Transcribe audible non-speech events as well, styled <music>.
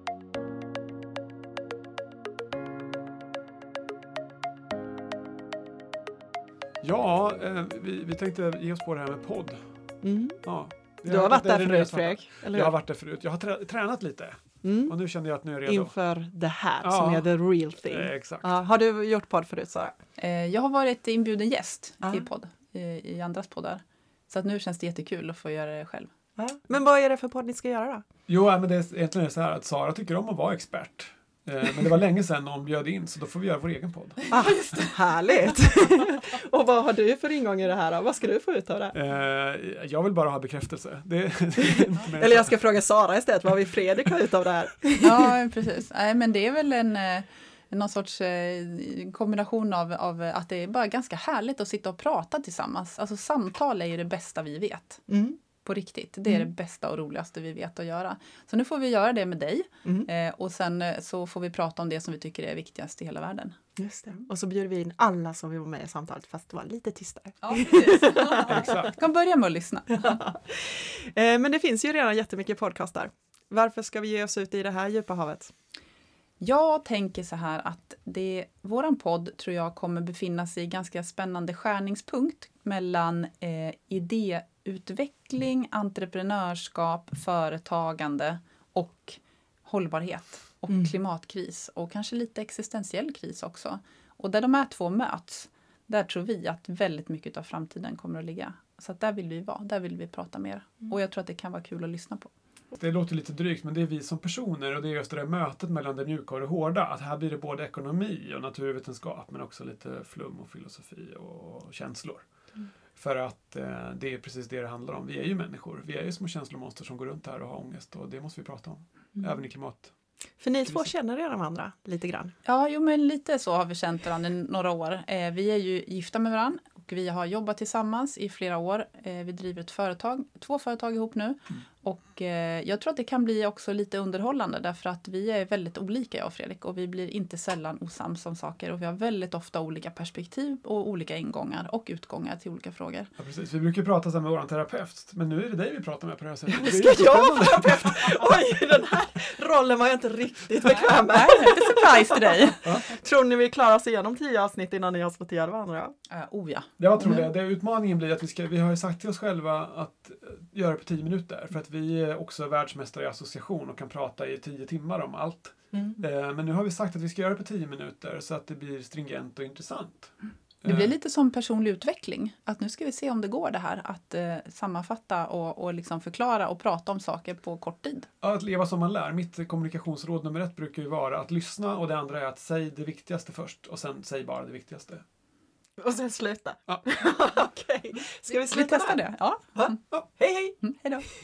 Ja, eh, vi, vi tänkte ge oss på det här med podd. Mm. Ja. Vi Du har varit det där är det förut, snart. Fredrik. Eller Jag har hur? varit där förut. Jag har trä- tränat lite och Mm. nu känner jag att nu är jag redo. Inför det här som Ja. är the real Eh, thing. Exakt. Ja, har du gjort podd förut, Sara? Eh, Jag har varit inbjuden gäst Ah. i podd, i, i andras poddar. Så att nu känns det jättekul att få göra det själv. Men vad är det för podd ni ska <laughs> göra då? Jo, ja, men det är egentligen är det så här att Sara tycker om att vara expert. Eh, Men det var länge sedan någon bjöd in så då får vi göra vår egen podd. Ah, <laughs> härligt! och vad har du för ingång i det här då? Vad ska du få ut av det? här? Eh, Jag vill bara ha bekräftelse. Det <laughs> är inte mer än så. Eller jag ska fråga Sara istället, vad vill Fredrik ha ut av det <laughs> här? <laughs> Ja, precis. Nej, men det är väl en eh, någon sorts eh, kombination av, av att det är bara ganska härligt att sitta och prata tillsammans. Alltså samtal är ju det bästa vi vet. Mm. På riktigt. Det är det bästa och roligaste vi vet att göra. Så nu får vi göra det med dig Mm. eh, och sen eh, så får vi prata om det som vi tycker är viktigast i hela världen. Just det. Och så bjuder vi in alla som vill vara med i samtalet, fast det var lite <laughs> tystare. Ja, <laughs> precis. Exakt. kan börja med att lyssna. Eh, Men det finns ju redan jättemycket podcastar. Varför ska vi ge oss ut i det här djupa havet? Jag tänker så här att det, våran podd tror jag kommer befinna sig i ganska spännande skärningspunkt mellan eh, idéutveckling, entreprenörskap, företagande och hållbarhet och Mm. klimatkris och kanske lite existentiell kris också. Och där de här två möts, där tror vi att väldigt mycket av framtiden kommer att ligga. Så att där vill vi vara, där vill vi prata mer. Och jag tror att det kan vara kul att lyssna på. Det låter lite drygt, men det är vi som personer och det är just det där mötet mellan det mjuka och det hårda. Att här blir det både ekonomi och naturvetenskap, men också lite flum och filosofi och känslor. För att eh, det är precis det det handlar om. Vi är ju människor. Vi är ju små känslomonster som går runt här och har ångest och det måste vi prata om. Mm. Även i klimat. För ni två känner redan varandra lite <laughs> grann. Ja, jo, men lite så har vi känt varandra i några år. Eh, vi är ju gifta med varandra och vi har jobbat tillsammans i flera år. Eh, vi driver ett företag, två företag ihop nu. Och eh, jag tror att det kan bli också lite underhållande därför att vi är väldigt olika jag och Fredrik och vi blir inte sällan osams om saker och vi har väldigt ofta olika perspektiv och olika ingångar och utgångar till olika frågor. Ja, precis. Vi brukar prata så här med vår terapeut, men nu är det dig vi pratar med på det här sättet. Det är Ska jag vara terapeut? <laughs> Oj, den här rollen var jag inte riktigt bekväm med. Nej, lite surprise till dig! <laughs> Tror ni vi klarar oss igenom tio avsnitt innan ni har slått ihjäl varandra? Eh, oh ja. Jag tror det. det. Utmaningen blir att vi, ska, vi har ju sagt till oss själva att eh, göra det på 10 minuter. För att vi är också världsmästare i association och kan prata i 10 timmar om allt. Mm. Eh, Men nu har vi sagt att vi ska göra det på 10 minuter så att det blir stringent och intressant. Mm. Det blir Eh, lite som personlig utveckling. Att nu ska vi se om det går det här att eh, sammanfatta och, och liksom förklara och prata om saker på kort tid. ja, Att leva som man lär. Mitt kommunikationsråd nummer ett brukar ju vara att lyssna och det andra är att säg det viktigaste först och sen säg bara det viktigaste. Och sen sluta. Ja. <laughs> Okej, ska vi Vi sluta testar där? det. Ja. Hej hej! Mm, hej